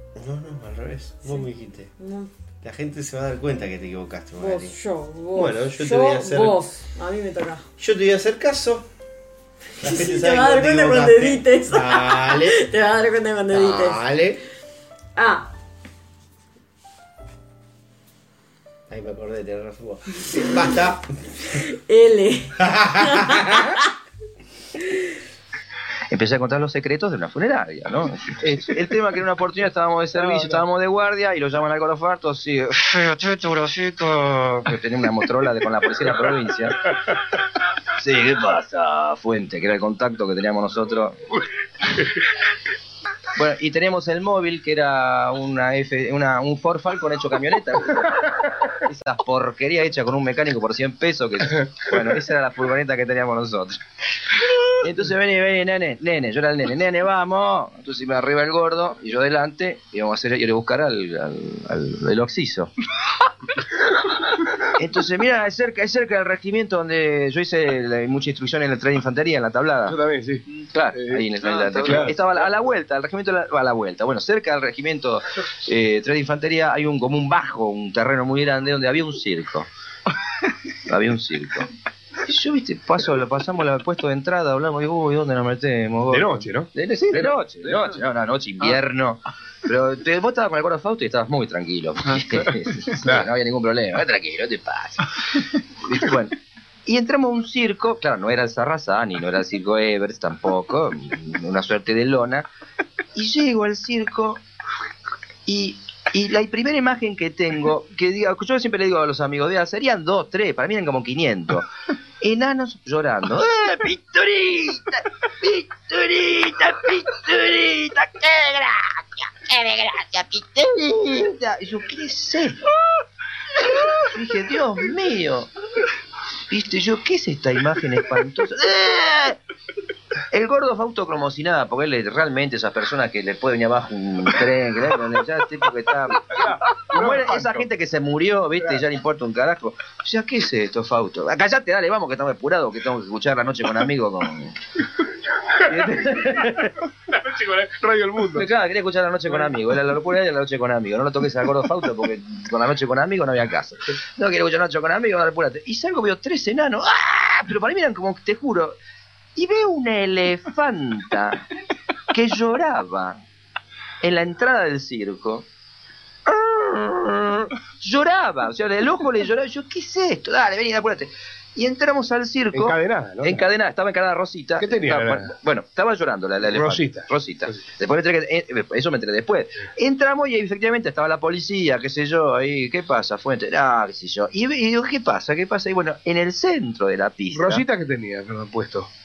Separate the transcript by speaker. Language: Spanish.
Speaker 1: No, no, al revés. Vos me dijiste.
Speaker 2: No.
Speaker 1: La gente se va a dar cuenta que te equivocaste,
Speaker 2: Vos,
Speaker 1: Magali.
Speaker 2: yo, vos.
Speaker 1: Bueno, yo te voy a hacer-
Speaker 2: Vos, a mí me toca.
Speaker 1: Yo te voy a hacer caso. La gente
Speaker 2: Sí, te
Speaker 1: sabe
Speaker 2: vas a dar
Speaker 1: que
Speaker 2: cuenta cuando
Speaker 1: equivocaste.
Speaker 2: edites.
Speaker 1: Dale.
Speaker 2: Te vas a dar cuenta cuando edites.
Speaker 1: Dale.
Speaker 2: Ah,
Speaker 1: Ahí me acordé, te razón. vos. Basta.
Speaker 2: L.
Speaker 3: empecé a contar los secretos de una funeraria, ¿no? el, el tema que en una oportunidad estábamos de servicio, estábamos de guardia y lo llaman al Gorofarto, sí, feo, cheto, grosito, que tenía una motorola de, con la policía de la provincia. Sí, ¿qué pasa, Fuente? Que era el contacto que teníamos nosotros. Bueno, y teníamos el móvil que era una F, una, un Ford Falcon hecho camioneta. Esas porquerías hechas con un mecánico por 100 pesos. Que, bueno, esa era la furgoneta que teníamos nosotros. Y entonces vení, vení, nene, nene, yo era el nene, nene, vamos. Entonces iba arriba el gordo y yo delante y íbamos a hacer, ir a buscar al, al, al- el oxiso. Entonces, mira, es cerca, es cerca del regimiento donde yo hice la- mucha instrucción en el tren de infantería, en la tablada. Yo también, sí. Eh, Claro, ahí en el tren de
Speaker 4: ah,
Speaker 3: infantería.
Speaker 4: claro.
Speaker 3: Estaba a la, a la vuelta, el regimiento de la- a la vuelta. Bueno, cerca del regimiento eh, tren de infantería hay un como un bajo, un terreno muy grande donde había un circo. Había un circo. Y yo, viste, paso, lo pasamos el puesto de entrada, hablamos, digo, uy, ¿dónde nos metemos? gordo?"
Speaker 4: De noche, ¿no?
Speaker 3: De, Ah. sí, de noche, de noche, no, no, noche, invierno. Pero te, vos estabas con el gordo Fausto y estabas muy tranquilo. No había ningún problema, "Ah, tranquilo, no te pases. Viste, Bueno, y entramos a un circo, claro, no era el Sarrazán, ni no era el circo Evers tampoco, ni- ni una suerte de lona. Y llego al circo y, y la primera imagen que tengo, que diga, yo siempre le digo a los amigos, "Vea, serían dos, tres, para mí eran como 500. Enanos llorando. "Eh, ¡Pinturita! ¡Pinturita! ¡Pinturita! ¡Qué gracia! ¡Qué de gracia! ¡Pinturita! Y yo, ¿qué es esto? Y dije, Dios mío. Viste, yo, ¿qué es esta imagen espantosa? ¡Eh! El gordo Fausto como si nada, porque él es realmente esas personas que le puede venir abajo un tren, que le- ya el tipo que está. Como era esa gente que se murió, viste, ya le importa un carajo. O sea, ¿qué es esto, Fausto? Ah, Callate, dale, vamos, que estamos apurados, que tengo que escuchar la noche con amigos con.
Speaker 4: La noche con el Radio El Mundo.
Speaker 3: Claro, quería escuchar la noche con amigos, era la locura de la noche con amigos. No lo toques al gordo Fausto porque con la noche con amigos no había caso. No quiero escuchar la noche con amigos, dale, apurate. Y salgo, veo tres enanos, ¡ah! Pero para mí eran como, te juro. Y veo una elefanta que lloraba en la entrada del circo. Lloraba, o sea, del ojo le lloraba. Yo, ¿qué es esto? Dale, vení, apúrate. Y entramos al circo.
Speaker 4: Encadenada, ¿no?
Speaker 3: Encadenada, estaba encadenada Rosita. ¿Qué
Speaker 4: tenía la-
Speaker 3: bueno, estaba llorando la, la elefanta.
Speaker 4: Rosita.
Speaker 3: Rosita. Después me enteré que- eh, eso me enteré después. Entramos y efectivamente estaba la policía, qué sé yo, ahí, ¿qué pasa? Fuente, ah, qué sé yo. Y, ve- y digo, ¿qué pasa? ¿Qué pasa? Y bueno, en el centro de la pista.
Speaker 4: Rosita que tenía, perdón, puesto.